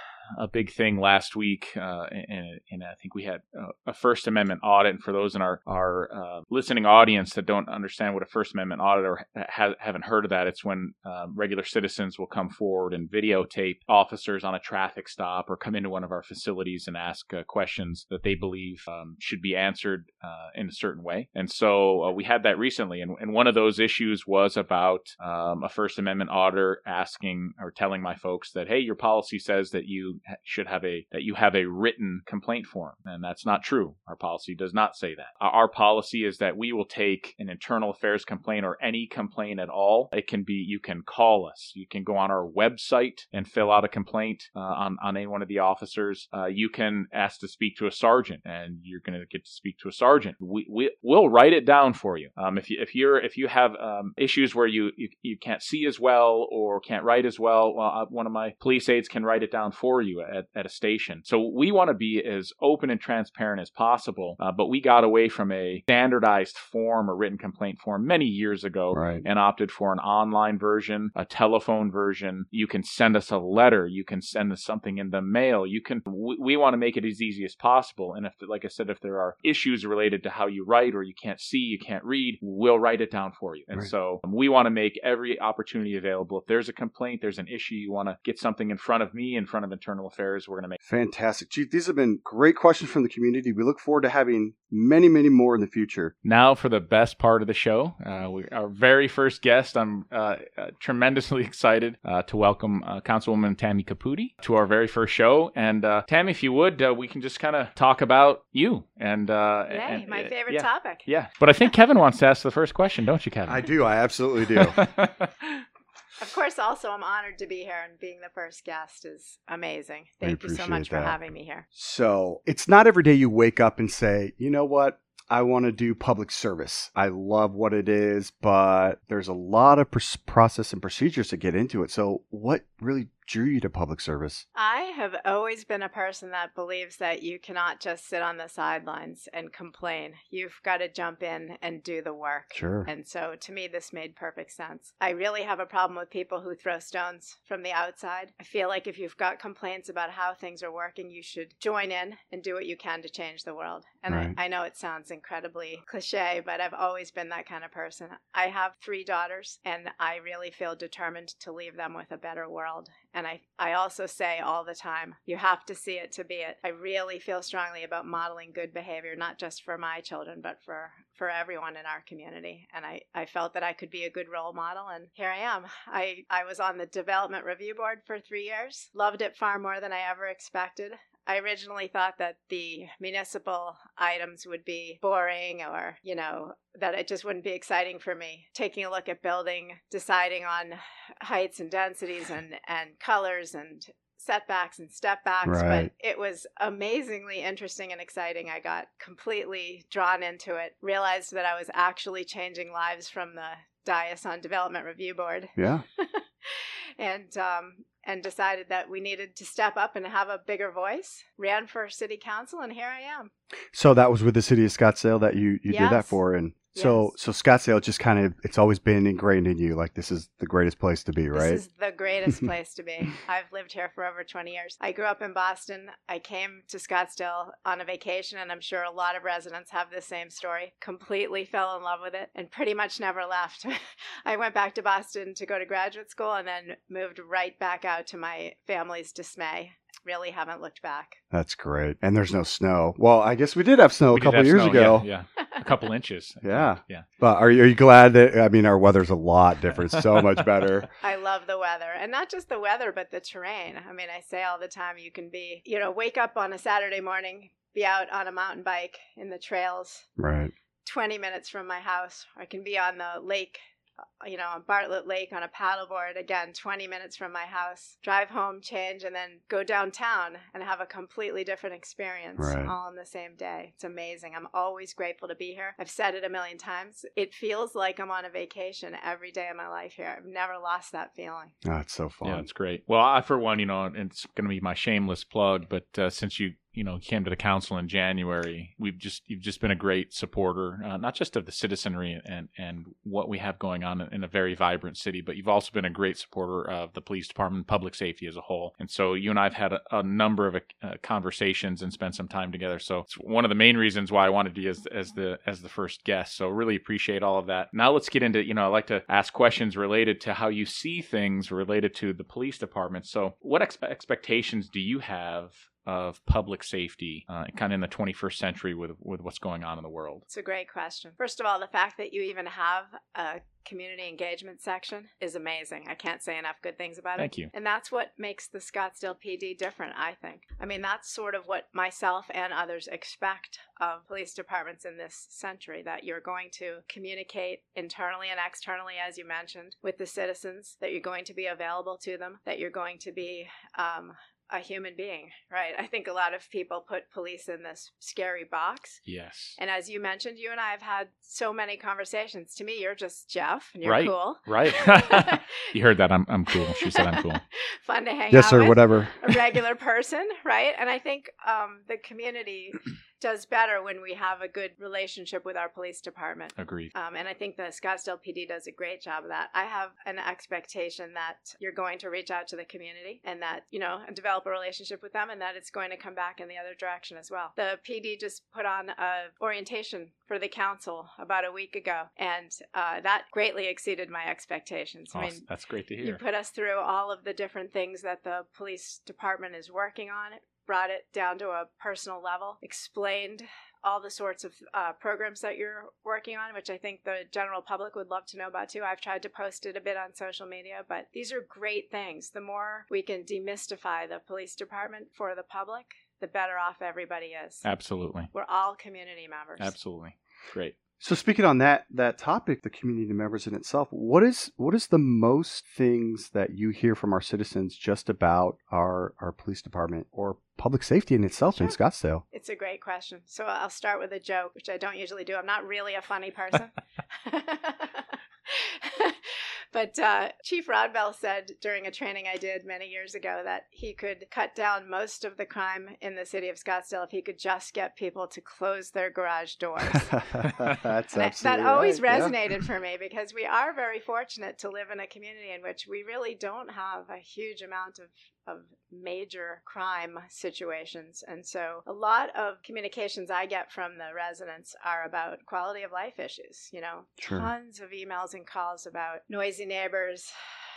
a big thing last week, uh, and, and I think we had a, First Amendment audit. And for those in our our uh, listening audience that don't understand what a First Amendment audit or ha- haven't heard of that, it's when um, regular citizens will come forward and videotape officers on a traffic stop or come into one of our facilities and ask uh, questions that they believe um, should be answered uh, in a certain way. And so uh, we had that recently, and, and one of those issues was about um, a First Amendment auditor asking or telling my folks that, hey, your policy says that you should have a that you have a written complaint form, and that's not true. Our policy does not say that. Our, our policy is that we will take an internal affairs complaint or any complaint at all. It can be you can call us, you can go on our website and fill out a complaint uh, on on any one of the officers. Uh, you can ask to speak to a sergeant, and you're going to get to speak to a sergeant. We, we will write it down for you. Um, if you if you're if you have um, issues where you, you you can't see as well or can't write as well, well, uh, one of my police aides can write it down for you at, at a station. So we want to be as open and transparent as possible. Uh, but we got away from a standardized form, a written complaint form, many years ago Right. and opted for an online version, a telephone version. You can send us a letter. You can send us something in the mail. You can. We, we want to make it as easy as possible. And if, like I said, if there are issues related to how you write or you can't see, you can't read, we'll write it down for you. And Right. so um, we want to make every opportunity available. If there's a complaint, there's an issue, you want to get something in front of me, in front of internal affairs, we're going to make. Fantastic. Chief, these have been great questions from the community. We look forward to having many, many more in the future. Now for the best part of the show, uh, we, our very first guest. I'm uh, uh, tremendously excited uh, to welcome uh, Councilwoman Tammy Caputi to our very first show. And uh, Tammy, if you would, uh, we can just kind of talk about you and. Uh, Yay, and- my favorite yeah. topic. Yeah, but I think Kevin wants to ask the first question, don't you, Kevin? I do. I absolutely do. Of course, also, I'm honored to be here, and being the first guest is amazing. Thank you so much for having me here. So it's not every day you wake up and say, you know what? I want to do public service. I love what it is, but there's a lot of pr- process and procedures to get into it. So, what really drew you to public service? I have always been a person that believes that you cannot just sit on the sidelines and complain. You've got to jump in and do the work. Sure. And so to me, this made perfect sense. I really have a problem with people who throw stones from the outside. I feel like if you've got complaints about how things are working, you should join in and do what you can to change the world. And Right. I, I know it sounds incredibly cliche, but I've always been that kind of person. I have three daughters, and I really feel determined to leave them with a better world. And I, I also say all the time, you have to see it to be it. I really feel strongly about modeling good behavior, not just for my children, but for, for everyone in our community. And I, I felt that I could be a good role model, and here I am. I, I was on the Development Review Board for three years, loved it far more than I ever expected. I originally thought that the municipal items would be boring or, you know, that it just wouldn't be exciting for me. Taking a look at building, deciding on heights and densities and, and colors and setbacks and step backs, Right. but it was amazingly interesting and exciting. I got completely drawn into it, realized that I was actually changing lives from the dais on development review board Yeah. and um, and decided that we needed to step up and have a bigger voice. Ran for city council, and here I am. So that was with the city of Scottsdale that you, you did that for, and Yes. so Scottsdale just kind of it's always been ingrained in you, like this is the greatest place to be, right? This is the greatest place to be. I've lived here for over 20 years. I grew up in Boston. I came to Scottsdale on a vacation, and I'm sure a lot of residents have the same story. Completely fell in love with it and pretty much never left. I went back to Boston to go to graduate school and then moved right back out to my family's dismay. Really haven't looked back. That's great. And there's no snow. Well, I guess we did have snow We a couple years snow, ago. Yeah, yeah. a couple inches. I think. Yeah. yeah. But are you, are you glad that I mean our weather's a lot different, so much better. I love the weather. And not just the weather, but the terrain. I mean, I say all the time you can be, you know, wake up on a Saturday morning, be out on a mountain bike in the trails Right. 20 minutes from my house. I can be on the lake, you know, on Bartlett Lake on a paddleboard, again, 20 minutes from my house. Drive home, change, and then go downtown and have a completely different experience Right. all in the same day. It's amazing. I'm always grateful to be here. I've said it a million times. It feels like I'm on a vacation every day of my life here. I've never lost that feeling. Oh, it's so fun. Yeah, it's great. Well, I for one, you know, it's going to be my shameless plug, but uh, since you you know came to the council in January, we've just you've just been a great supporter, uh, not just of the citizenry and and what we have going on in a very vibrant city, but you've also been a great supporter of the police department, public safety as a whole. And so you and I've had a, a number of uh, conversations and spent some time together. So it's one of the main reasons why I wanted you as as the as the first guest. So really appreciate all of that. Now let's get into you know I like to ask questions related to how you see things related to the police department. So what expe- expectations do you have? Of public safety, uh, kind of in the 21st century, with with what's going on in the world. It's a great question. First of all, the fact that you even have a community engagement section is amazing. I can't say enough good things about it. Thank you. And that's what makes the Scottsdale PD different, I think. I mean, that's sort of what myself and others expect of police departments in this century that you're going to communicate internally and externally, as you mentioned, with the citizens, that you're going to be available to them, that you're going to be um, a human being, right? I think a lot of people put police in this scary box. Yes. And as you mentioned, you and I have had so many conversations. To me, you're just Jeff, and you're Right. cool. Right. you heard that. I'm I'm cool. She said I'm cool. Fun to hang yes, out sir. with. Whatever. a regular person, right? And I think um, the community does better when we have a good relationship with our police department. Agreed. Um, and I think the Scottsdale PD does a great job of that. I have an expectation that you're going to reach out to the community and that, you know, develop a relationship with them and that it's going to come back in the other direction as well. The PD just put on a orientation for the council about a week ago and uh, that greatly exceeded my expectations. I mean, That's great to hear. you put us through all of the different things that the police department is working on, brought it down to a personal level, explained all the sorts of uh, programs that you're working on, which I think the general public would love to know about too. I've tried to post it a bit on social media, but these are great things. The more we can demystify the police department for the public, the better off everybody is. Absolutely. We're all community members. Absolutely. Great. So speaking on that that topic, the community members in itself, what is what is the most things that you hear from our citizens just about our our police department or public safety in itself in Sure. Scottsdale? It's a great question. So I'll start with a joke, which I don't usually do. I'm not really a funny person. but uh, Chief Rodbell said during a training I did many years ago that he could cut down most of the crime in the city of Scottsdale if he could just get people to close their garage doors. That's And that- absolutely that always right, yeah. resonated for me because we are very fortunate to live in a community in which we really don't have a huge amount of, of major crime situations. And so a lot of communications I get from the residents are about quality of life issues, you know, Sure. tons of emails and calls about noisy neighbors.